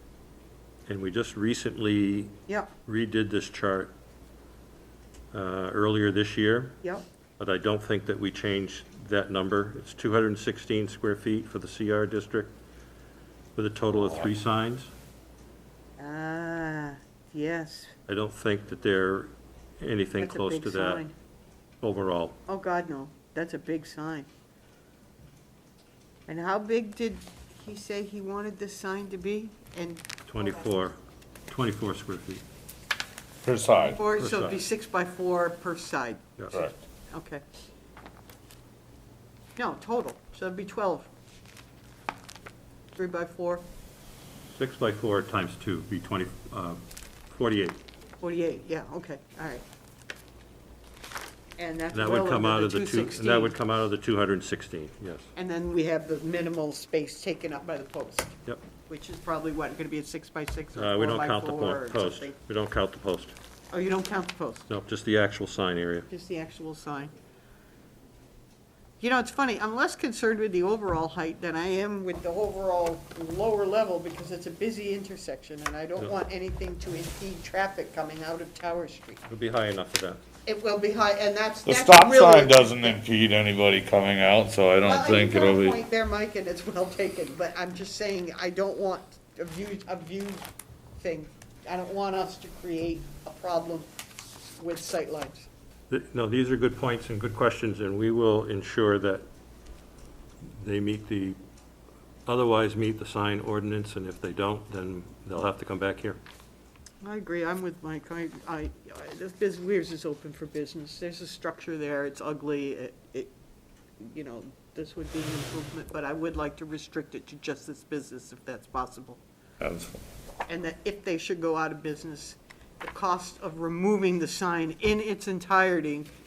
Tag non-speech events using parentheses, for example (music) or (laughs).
and we just recently Yep, redid this chart uh, earlier this year, yep, but I don't think that we changed that number. It's 216 square feet for the CR district with a total of three signs. ah, yes. I don't think that they're anything That's a close big to that sign. overall. Oh, God, no, that's a big sign. And how big did he say he wanted this sign to be? And 24, 24 square feet, Per side, four, so it'd be side. six by four per side, yes. correct. okay. No, total, so it'd be twelve. Three by four, Six by four times two would be 20, uh, 48. forty-eight, yeah, okay, all right. And that's And that would well come out under of the the two two, and sixteen. that would come out of the 216, yes. And then we have the minimal space taken up by the post. Yep. Which is probably what, gonna be a six by six or Uh, We four don't by count the four po- or post. something? We don't count the post. Oh, you don't count the post, No, just the actual sign area. just the actual sign. You know, it's funny, I'm less concerned with the overall height than I am with the overall lower level because it's a busy intersection and I don't Yeah. want anything to impede traffic coming out of Tower Street. It'll be high enough for that. It will be high, and that's, The that's really. stop sign doesn't impede anybody coming out, so I Well, don't I you've think got a it'll be. Point there, Mike, and it's (laughs) well taken, but I'm just saying, I don't want a view, a view thing. I don't want us to create a problem with sightlines. Th- No, these are good points and good questions, and we will ensure that they meet the, otherwise meet the sign ordinance, and if they don't, then they'll have to come back here. I agree, I'm with Mike, I, I, I- this Biz Weirs is open for business, there's a structure there, it's ugly, it, it, you know, this would be an improvement, but I would like to restrict it to just this business if that's possible. That's- and that if they should go out of business, the cost of removing the sign in its entirety